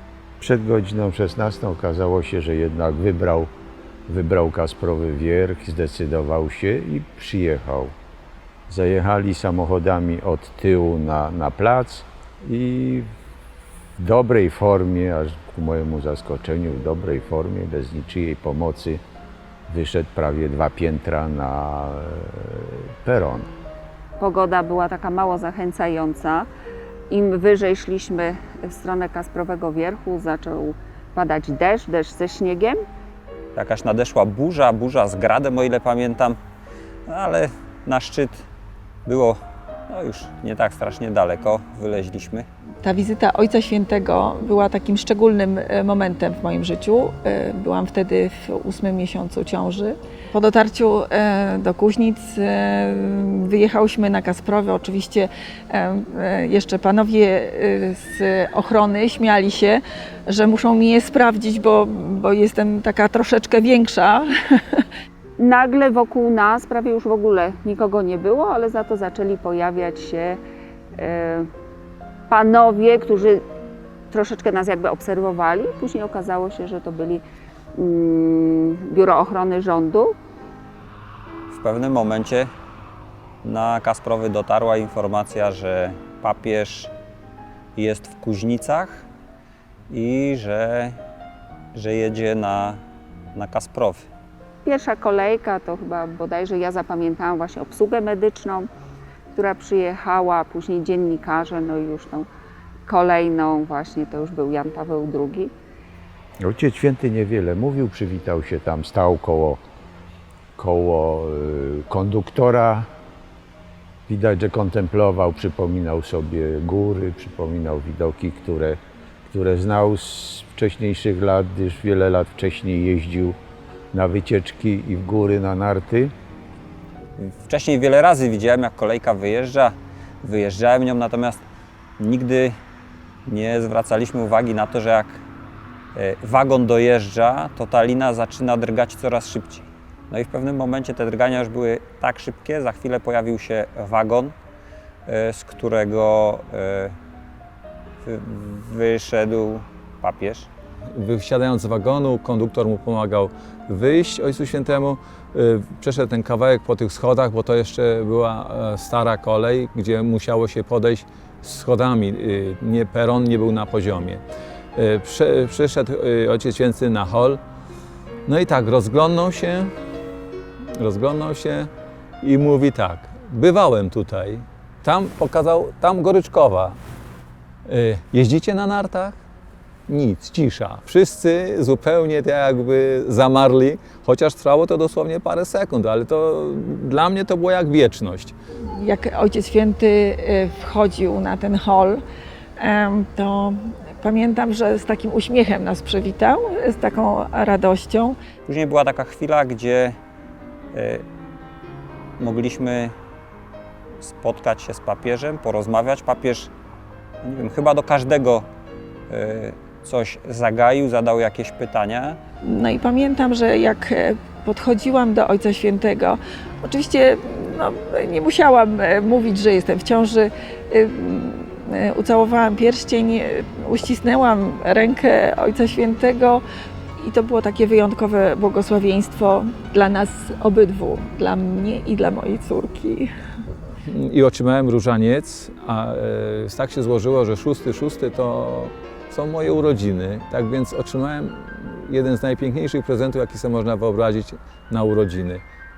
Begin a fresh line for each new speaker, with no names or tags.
Przed godziną 16 okazało się, że jednak wybrał, wybrał Kasprowy Wierch, zdecydował się i przyjechał. Zajechali samochodami od tyłu na, na plac i w dobrej formie, aż ku mojemu zaskoczeniu, w dobrej formie, bez niczyjej pomocy, wyszedł prawie dwa piętra na e, peron.
Pogoda była taka mało zachęcająca. Im wyżej szliśmy w stronę Kasprowego Wierchu, zaczął padać deszcz, deszcz ze śniegiem.
Jakaś nadeszła burza, burza z gradem, o ile pamiętam, ale na szczyt było no już nie tak strasznie daleko, wyleźliśmy.
Ta wizyta Ojca Świętego była takim szczególnym e, momentem w moim życiu. E, Byłam wtedy w ósmym miesiącu ciąży. Po dotarciu e, do Kuźnic wyjechałyśmy na Kasprowy. Oczywiście jeszcze panowie z ochrony śmiali się, że muszą mi je sprawdzić, bo, bo jestem taka troszeczkę większa.
Nagle wokół nas prawie już w ogóle nikogo nie było, ale za to zaczęli pojawiać się panowie, którzy troszeczkę nas jakby obserwowali. Później okazało się, że to byli mm, Biuro Ochrony Rządu.
W pewnym momencie na Kasprowy dotarła informacja, że papież jest w Kuźnicach i że, że jedzie na, na Kasprowy.
Pierwsza kolejka to chyba bodajże ja zapamiętałam właśnie obsługę medyczną, która przyjechała, później dziennikarze, no i już tą kolejną właśnie to już był Jan Paweł II.
Ojciec Święty niewiele mówił, przywitał się tam, stał koło, koło y, konduktora. Widać, że kontemplował, przypominał sobie góry, przypominał widoki, które, które znał z wcześniejszych lat, gdyż wiele lat wcześniej jeździł na wycieczki i w góry na narty.
Wcześniej wiele razy widziałem, jak kolejka wyjeżdża, wyjeżdżałem nią, natomiast nigdy nie zwracaliśmy uwagi na to, że jak e, wagon dojeżdża, to ta lina zaczyna drgać coraz szybciej. No i w pewnym momencie te drgania już były tak szybkie, za chwilę pojawił się wagon, e, z którego e, wy- wyszedł papież.
Wysiadając z wagonu, konduktor mu pomagał wyjść Ojcu Świętemu. Y, Przeszedł ten kawałek po tych schodach, bo to jeszcze była e, stara kolej, gdzie musiało się podejść schodami. y, Nie, peron nie był na poziomie. Y, Prze, przyszedł Ojciec Święty na hol. No i tak, rozglądnął się, rozglądał się i mówi tak, bywałem tutaj, tam pokazał, tam Goryczkowa. Jeździcie na nartach? Nic, cisza. Wszyscy zupełnie tak jakby zamarli, chociaż trwało to dosłownie parę sekund, ale to dla mnie to było jak wieczność.
Jak Ojciec Święty e, wchodził na ten hol, to pamiętam, że z takim uśmiechem nas przywitał, z taką radością.
Później była taka chwila, gdzie e, mogliśmy spotkać się z papieżem, porozmawiać. Papież, nie wiem, chyba do każdego e, coś zagaił, zadał jakieś pytania.
No i pamiętam, że jak e, podchodziłam do Ojca Świętego, oczywiście no, nie musiałam e, mówić, że jestem w ciąży. e, Ucałowałam pierścień, uścisnęłam rękę Ojca Świętego i to było takie wyjątkowe błogosławieństwo dla nas obydwu, dla mnie i dla mojej córki.
I otrzymałem różaniec, a e, tak się złożyło, że szósty, szósty to są moje urodziny. Tak więc otrzymałem jeden z najpiękniejszych prezentów, jaki sobie można wyobrazić na urodziny.